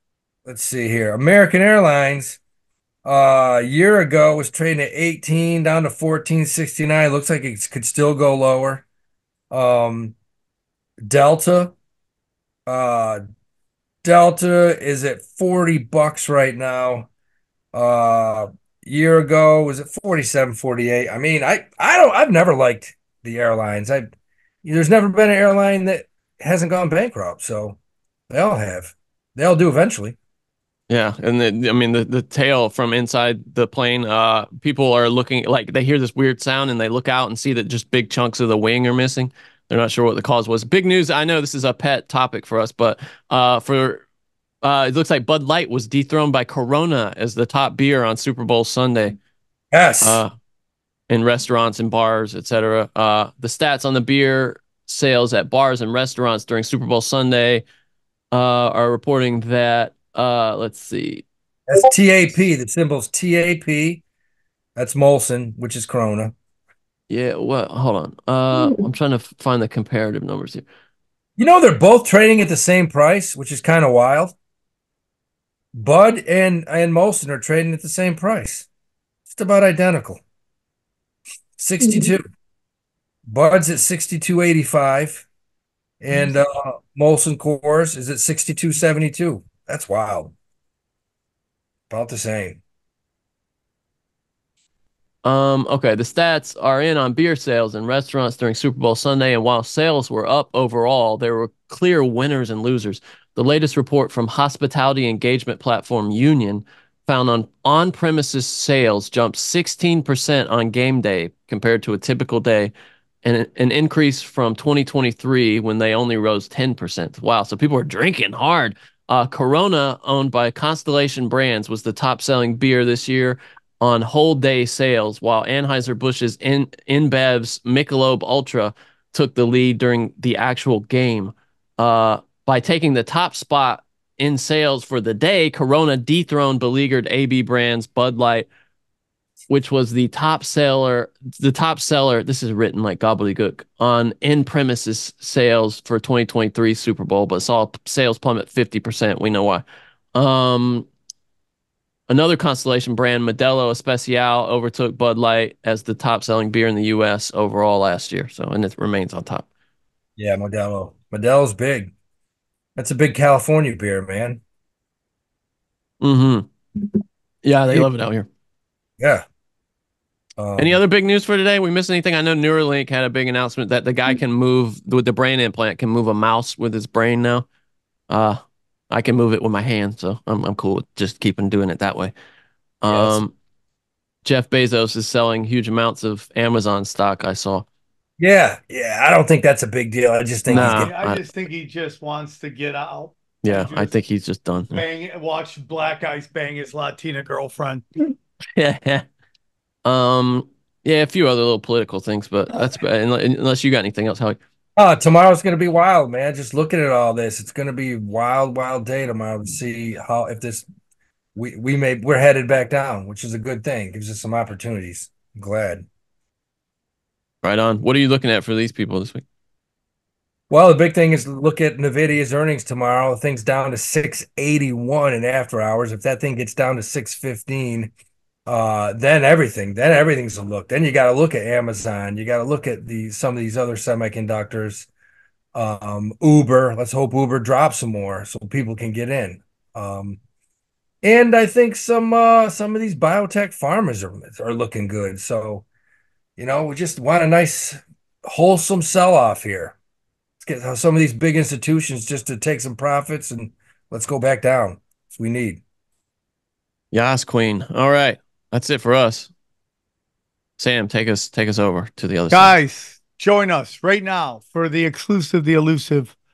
let's see here, American Airlines. Uh, a year ago was trading at 18 down to 1469. Looks like it could still go lower. Um, Delta, uh, Delta is at 40 bucks right now. Uh, year ago was at 47, 48. I mean, I, I don't, I've never liked the airlines. I there's never been an airline that hasn't gone bankrupt, so they all have. They all do eventually. Yeah, and the, I mean the the tail from inside the plane. Uh, people are looking like they hear this weird sound and they look out and see that just big chunks of the wing are missing. They're not sure what the cause was. Big news. I know this is a pet topic for us, but uh, for uh, it looks like Bud Light was dethroned by Corona as the top beer on Super Bowl Sunday. Yes. Uh, in restaurants and bars, etc. Uh, the stats on the beer sales at bars and restaurants during Super Bowl Sunday uh, are reporting that. Uh, let's see. That's TAP. The symbol's TAP. That's Molson, which is Corona. Yeah. Well, hold on. Uh, I'm trying to find the comparative numbers here. You know, they're both trading at the same price, which is kind of wild. Bud and and Molson are trading at the same price. Just about identical. 62. Mm-hmm. Bud's at 62.85. And uh, Molson Coors is at 62.72. That's wild. About the same. Um, okay, the stats are in on beer sales in restaurants during Super Bowl Sunday, and while sales were up overall, there were clear winners and losers. The latest report from hospitality engagement platform Union found on on premises sales jumped 16% on game day compared to a typical day and an increase from 2023 when they only rose 10%. Wow. So people are drinking hard. Uh, Corona, owned by Constellation Brands, was the top selling beer this year on whole day sales, while Anheuser-Busch's In- InBev's Michelob Ultra took the lead during the actual game. Uh, by taking the top spot in sales for the day, Corona dethroned beleaguered AB brands Bud Light, which was the top seller. The top seller. This is written like gobbledygook on in-premises sales for 2023 Super Bowl, but saw sales plummet 50%. We know why. Um, another Constellation brand, Modelo Especial, overtook Bud Light as the top-selling beer in the U.S. overall last year. So, and it remains on top. Yeah, Modelo. Modelo's big. That's a big California beer, man. Mm-hmm. Yeah, they love it out here. Yeah. Um, Any other big news for today? We missed anything? I know Neuralink had a big announcement that the guy can move with the brain implant can move a mouse with his brain now. Uh, I can move it with my hand, so I'm I'm cool with just keeping doing it that way. Um, yes. Jeff Bezos is selling huge amounts of Amazon stock. I saw. Yeah, yeah. I don't think that's a big deal. I just think nah, getting- I just think he just wants to get out. Yeah, I think he's just done. Bang, watch Black Ice bang his Latina girlfriend. yeah. Um. Yeah, a few other little political things, but that's unless you got anything else, Howie. Uh, tomorrow's gonna be wild, man. Just looking at all this, it's gonna be wild, wild day tomorrow to see how if this we we may we're headed back down, which is a good thing. Gives us some opportunities. I'm glad. Right on. What are you looking at for these people this week? Well, the big thing is look at Nvidia's earnings tomorrow. Thing's down to 681 in after hours. If that thing gets down to 615, uh, then everything, then everything's a look. Then you got to look at Amazon. You got to look at the some of these other semiconductors. Um, Uber. Let's hope Uber drops some more so people can get in. Um, and I think some uh, some of these biotech farmers are are looking good. So, you know, we just want a nice, wholesome sell off here. Let's get some of these big institutions just to take some profits and let's go back down. We need. Yas, Queen. All right, that's it for us. Sam, take us take us over to the other Guys, side. join us right now for the exclusive, the elusive